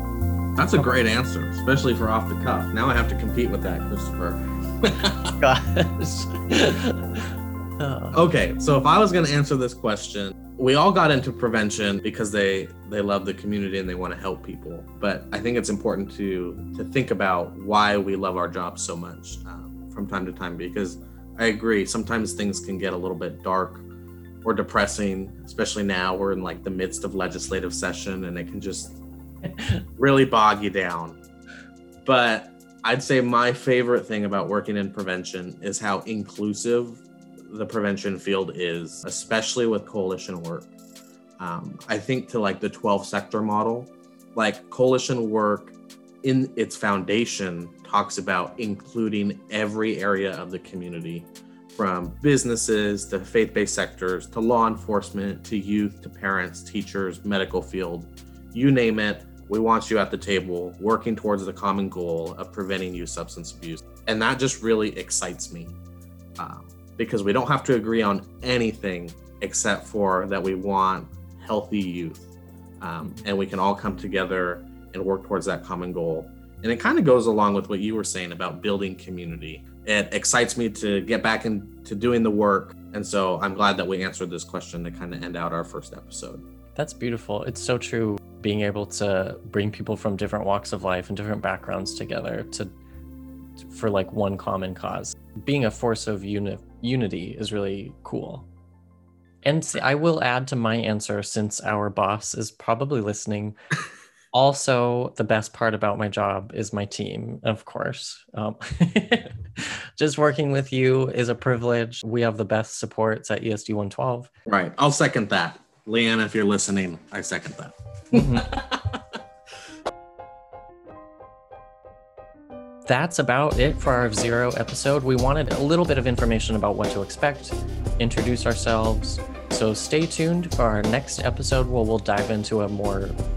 That's a great answer, especially for off the cuff. Now I have to compete with that, Christopher. Gosh. Okay, so if I was going to answer this question, we all got into prevention because they they love the community and they want to help people but i think it's important to to think about why we love our job so much um, from time to time because i agree sometimes things can get a little bit dark or depressing, especially now we're in like the midst of legislative session and it can just really bog you down. But I'd say my favorite thing about working in prevention is how inclusive the prevention field is, especially with coalition work. Um, I think to like the 12 sector model, like coalition work in its foundation talks about including every area of the community from businesses to faith based sectors to law enforcement to youth to parents, teachers, medical field, you name it. We want you at the table working towards the common goal of preventing youth substance abuse. And that just really excites me uh, because we don't have to agree on anything except for that we want healthy youth. Um, and we can all come together and work towards that common goal. And it kind of goes along with what you were saying about building community. It excites me to get back into doing the work. And so I'm glad that we answered this question to kind of end out our first episode. That's beautiful. It's so true being able to bring people from different walks of life and different backgrounds together to for like one common cause. Being a force of uni- unity is really cool. And I will add to my answer since our boss is probably listening. also, the best part about my job is my team, of course. Um, just working with you is a privilege. We have the best supports at ESD 112. Right. I'll second that. Leanne, if you're listening, I second that. that's about it for our zero episode. We wanted a little bit of information about what to expect, introduce ourselves. So stay tuned for our next episode where we'll dive into a more